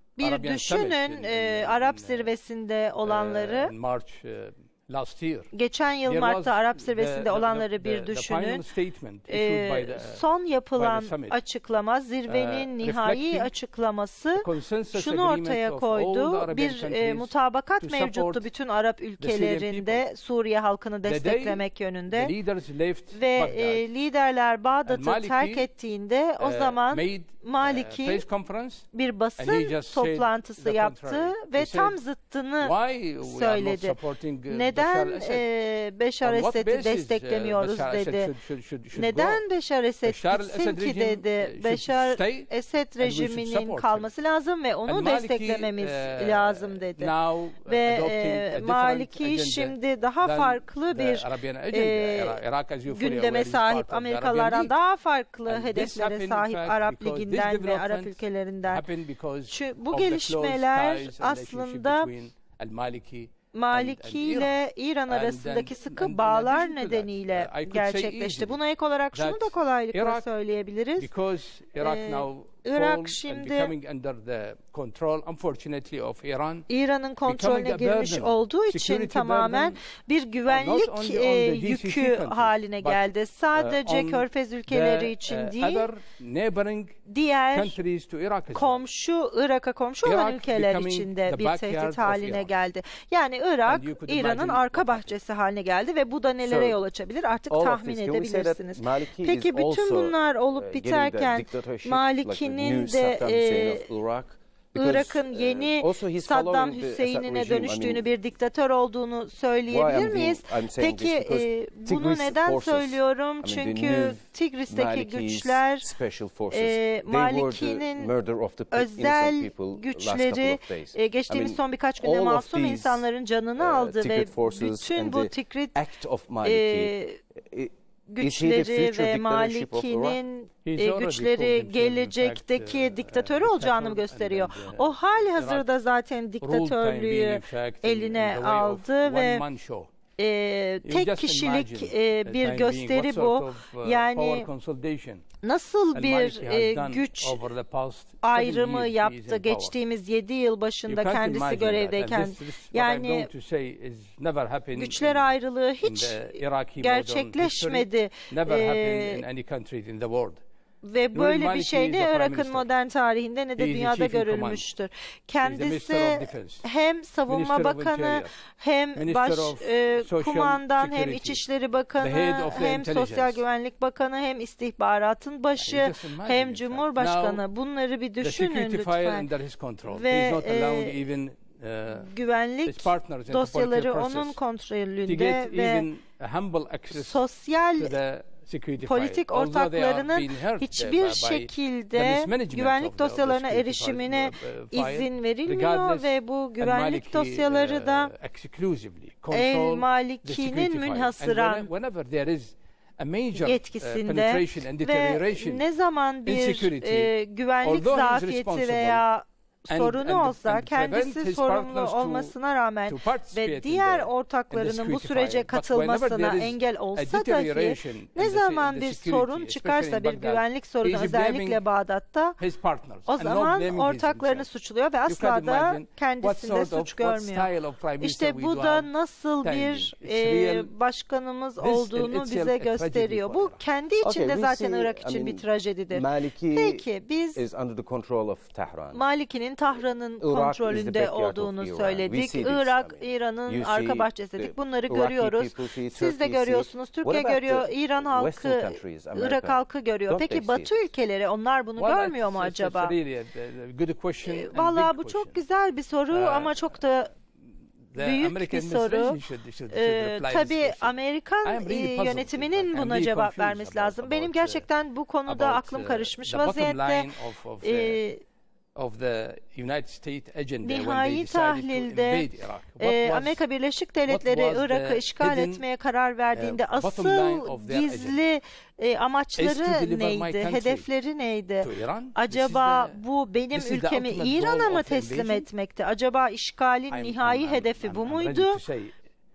bir düşünün e, Arap in, zirvesinde olanları. Geçen yıl Mart'ta Arap zirvesinde olanları bir düşünün. uh, son yapılan açıklama, zirvenin uh, nihai açıklaması şunu ortaya koydu. Bir e, mutabakat mevcuttu bütün Arap ülkelerinde Suriye halkını desteklemek yönünde. Ve e, liderler Bağdat'ı terk ettiğinde o uh, zaman Maliki bir basın toplantısı yaptı ve tam zıttını söyledi. uh, Neden e, Beşar Esed'i desteklemiyoruz dedi. Neden Beşar Esed gitsin ki dedi. Beşar Esed rejiminin kalması lazım ve onu Maliki, desteklememiz uh, lazım dedi. Ve e, Maliki şimdi daha farklı bir e, gündeme sahip Amerikalılardan daha farklı hedeflere sahip Arap Ligi'nden ve Arap ülkelerinden. Şu, bu gelişmeler aslında al-Maliki Maliki ile İran arasındaki sıkı bağlar nedeniyle gerçekleşti. Buna ek olarak şunu da kolaylıkla söyleyebiliriz. Ee, Irak şimdi-. İran'ın kontrolüne girmiş olduğu için tamamen bir güvenlik only on e, yükü haline geldi. Sadece on Körfez ülkeleri the, için uh, değil, diğer komşu Irak'a komşu olan ülkeler için de bir tehdit haline geldi. Yani Irak İran'ın arka bahçesi haline geldi ve bu da nelere yol açabilir artık tahmin edebilirsiniz. Peki bütün bunlar uh, olup biterken Maliki'nin new de e, Irak'ın uh, yeni Saddam Hüseyin'ine dönüştüğünü bir diktatör olduğunu söyleyebilir miyiz? Peki e, bunu neden söylüyorum? Çünkü Tigris'teki güçler e, Maliki'nin özel güçleri e, geçtiğimiz son birkaç günde masum insanların canını uh, aldı ve bütün bu e, i- güçleri ve? Malikinin e, güçleri in gelecekteki uh, diktatörü uh, olacağını dictator gösteriyor. O hali hazırda zaten diktatörlüğü eline aldı ve. E, You tek kişilik imagine e, bir gösteri bu. uh, Yani nasıl bir e, güç ayrımı yaptı geçtiğimiz 7 yıl başında kendisi görevdeyken. Yani güçler ayrılığı hiç gerçekleşmedi. history, Ve böyle bir şey ne Irak'ın modern tarihinde ne de dünyada görülmüştür. Kendisi hem savunma bakanı hem baş e, kumandan hem. İçişleri Bakanı hem Sosyal. Güvenlik Bakanı hem istihbaratın başı hem. Cumhurbaşkanı bunları bir düşünün lütfen. Ve, e, uh, Güvenlik dosyaları onun kontrolünde ve sosyal politik ortaklarının uh, hiçbir şekilde güvenlik dosyalarına security erişimine uh, izin verilmiyor ve bu güvenlik dosyaları da uh, El Maliki'nin münhasıran uh, yetkisinde ve ne zaman bir e, güvenlik zafiyeti veya sorunu olsa kendisi sorumlu olmasına rağmen ve diğer ortaklarının bu sürece katılmasına engel olsa dahi ne zaman bir sorun çıkarsa bir güvenlik sorunu özellikle Bağdat'ta o zaman ortaklarını suçluyor ve asla da kendisinde suç görmüyor. İşte bu da nasıl bir e, başkanımız olduğunu bize gösteriyor. Bu kendi içinde zaten Irak için bir trajedidir. Maliki Peki biz is Maliki'nin Tahran'ın kontrolünde olduğunu söyledik. Irak. İran'ın arka see bahçesiydik. the Bunları görüyoruz. Siz de görüyorsunuz. Türkiye görüyor, İran halkı? Irak halkı görüyor. Peki Batı ülkeleri onlar bunu görmüyor mu acaba? really a- a good question and Vallahi big bu çok güzel bir soru Ee, ama çok da büyük bir soru. Ee, tabii. Amerikan e, yönetiminin buna cevap vermesi lazım. Benim uh, gerçekten bu konuda aklım uh, karışmış vaziyette. Ee, of the United States agenda Nihai tahlilde e, was- Amerika Birleşik Devletleri Irak'ı işgal etmeye karar verdiğinde uh, asıl gizli e, amaçları neydi? Hedefleri neydi? Acaba the- bu benim ülkemi İran'a mı teslim etmekti? Acaba işgalin I'm- nihai I'm- hedefi I'm- bu muydu?